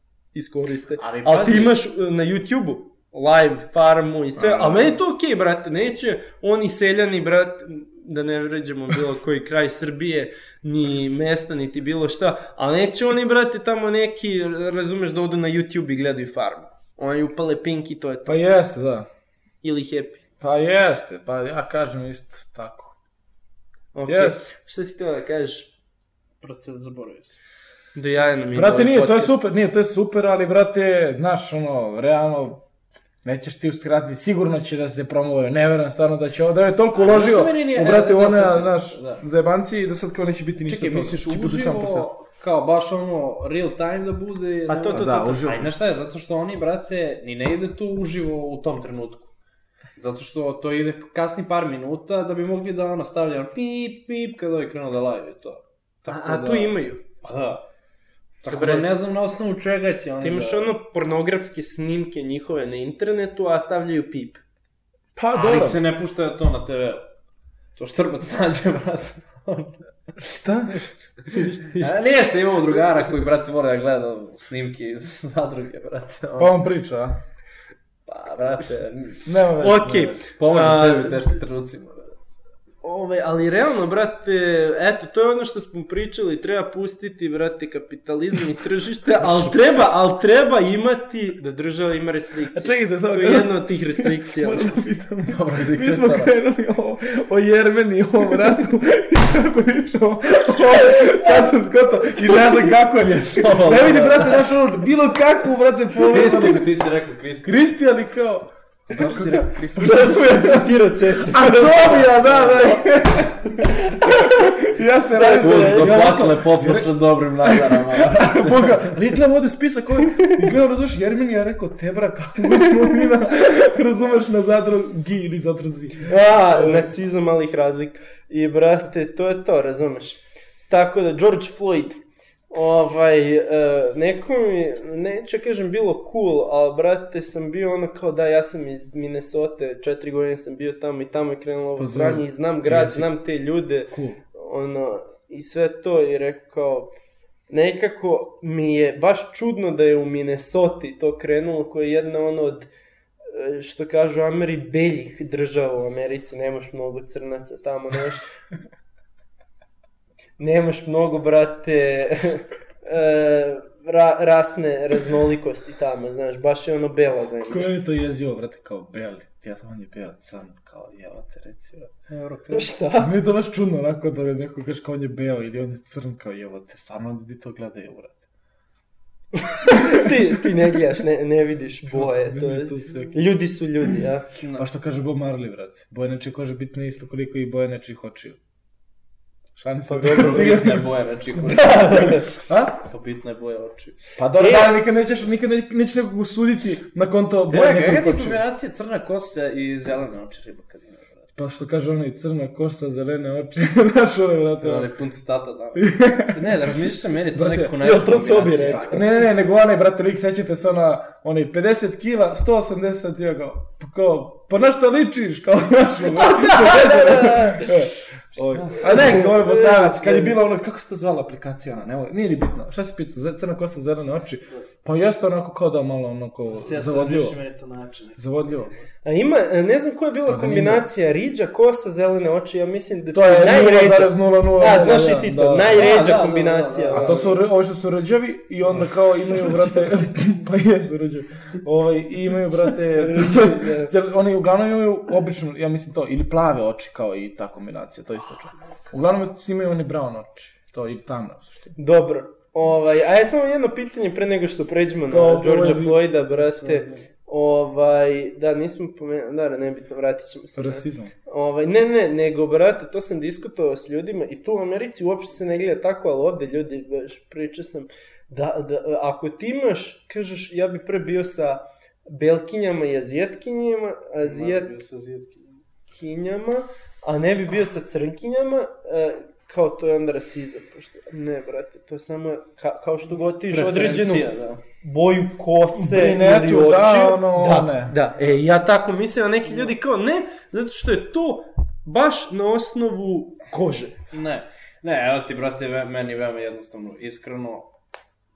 iskoriste. Ali Ali ti imaš uh, na YouTube-u live farmu i sve, A, a da. meni je to okej, brate, neće oni seljani, brat, da ne vređamo bilo koji kraj Srbije, ni mesta, niti bilo šta, ali neće oni, brate, tamo neki, razumeš, da odu na YouTube i gledaju farmu. Oni upale pink i to je to. Pa jeste, da. Ili happy. Pa jeste, pa ja kažem isto tako. Ok, Jest. šta si teo da kažeš? Proces zaboravio sam. Do jaja nam Brate, ovaj nije, to je podcast. super, nije, to je super, ali, brate, znaš, ono, realno, nećeš ti uskratiti, sigurno će da se promovuje, ne verujem stvarno da će ovo, da je toliko uložio u, brate, da, one, znaš, da. zajebanci, da sad kao neće biti ništa Čekaj, misliš uživo, kao baš ono real time da bude? Pa to, ne? to, da, to, to. uživo. A i znaš šta je, zato što oni, brate, ni ne ide to uživo u tom trenutku. Zato što to ide kasni par minuta da bi mogli da ono stavlja pip, pip, kada je krenuo da live to. A, Tako a da- tu imaju. Pa da. Tako Dobre. da ne znam na osnovu čega će oni Ti imaš da... ono pornografske snimke njihove na internetu, a stavljaju pip. Pa, Ali dobro. se ne pušta to na TV-u. To štrbac nađe, brate. Šta? A, nije što imamo drugara koji, brate, mora da gleda snimke iz zadruge, brate. Pa on priča, a? Pa, brate, Nema veze. Pomože A, sebi u teškim trenucima. Ove, ali realno, brate, eto, to je ono što smo pričali, treba pustiti, brate, kapitalizam i tržište, ali treba, ali treba imati da država ima restrikcije. A čekajte, samo To je jedna od tih restrikcija. Moram da pitam. Dobro, Mi smo krenuli o, o Jermeni i ovom ratu i sad pričamo o, sad sam skotao i ne znam kako je. Ne vidi, brate, naš ono, bilo kakvu, brate, povezanu. Kristijan, ti si rekao Kristijan. Kristijan i kao... Zašto si rekao Kristijan? Zato što je citirao Ceci. A to mi ja, da, da. ja se radim. Uz do ja bakle popriča dobrim nagarama. Boga, ali gledam ovde spisak koji, i gledam, razumeš, Jermin je rekao, tebra, kako smo mi na, razumeš, na zadrugi ili zadruzi. A, nacizam malih razlika. I, brate, to je to, razumeš? Tako da, George Floyd, ovaj, uh, neko mi, neću kažem bilo cool, ali, brate, sam bio ono kao da, ja sam iz Minnesota, četiri godine sam bio tamo i tamo je krenulo ovo Pa sranje i znam grad, Jesi. znam te ljude, Cool. ono, i sve to i rekao kao, nekako mi je baš čudno da je u Minnesota to krenulo, koja je jedna ono od e, što kažu Ameri, beljih država u Americi, nemaš mnogo crnaca tamo, nemaš... nemaš mnogo, brate, e, ra, rasne raznolikosti tamo, znaš, baš je ono bela zemlja. Ko je to jezivo, brate, kao beli, ja sam on je beo crn, kao jeva te reci, brate. Šta? Meni je to baš čudno, onako da je neko kaže kao on je beo ili on je crn, kao jevo te, stvarno ljudi to gledaju, brate. ti, ti ne gledaš, ne, ne vidiš boje, to je... to sve- Ljudi su ljudi, ja. Pa što kaže Bob Marley, brate, boje nečije kože bitne isto koliko i boje nečijih očiju. Se, Pa dobro, Bitne boje, znači A? Pa bitne boje oči. Pa dobro, E. da, nikad nećeš, nikad ne, nećeš nekog usuditi na konto boje Boje, nekog kakva je očiju. kombinacija crna kosa i zelene oči riba kad brate? Pa što kaže onaj crna kosa, zelene oči, znaš ove, brate. To je pun citata da. ne, da razmišljaš se meni crna Brate, nekako jel najveća to kombinacija. rekao? Ne, ne, ne, nego onaj, brate, lik, sećate se ona, onaj 50 kila, 180 kila, kao, pa kao, pa na šta ličiš, kao, znaš, ono, Oj. A ne, ovo je bosanac, kad je bila ono, kako se to zvala aplikacija, ona, ne, nije ni bitno, šta si pitao, crna kosa, zelene oči, pa jeste onako kao da malo onako, zavodljivo, meni to način. zavodljivo. A ima, ne znam koja je bila Pa kombinacija riđa, kosa, zelene oči, ja mislim da To je najređa. 0,00. Da, znaš i ti to, da. najređa Da, da, da, kombinacija. da, da. A to su ovi što su rđavi i onda kao imaju, brate, pa jesu rđavi, ovaj, i imaju, brate, oni uglavnom imaju obično, ja mislim to, ili plave oči kao i ta kombinacija, to je isto čuo. Uglavnom imaju oni brown oči, to ili tamne u suštini. Dobro. Ovaj, a je samo jedno pitanje pre nego što pređemo na To Georgea ulazi- Floyda, brate. Ovaj, da, nismo pomenuli, da, nebitno, vratit ćemo se. na- Rasizam. Ovaj, ne, ne, nego, brate, to sam diskutovao s ljudima i tu u Americi uopšte se ne gleda tako, ali ovde ljudi, pričao sam, da, da, ako ti imaš, kažeš, ja bi pre bio sa belkinjama i azijetkinjama, azijetkinjama, a ne bi bio sa crnkinjama, e, kao to je onda rasizam, pošto, ne, brate, to je samo, ka, kao što gotiš određenu da. boju kose Brinetu, ili oči. da, ono, da, ne. da, e, ja tako mislim, a neki ljudi kao ne, zato što je to baš na osnovu kože. Ne, ne, evo ti, brate, meni veoma jednostavno, iskreno,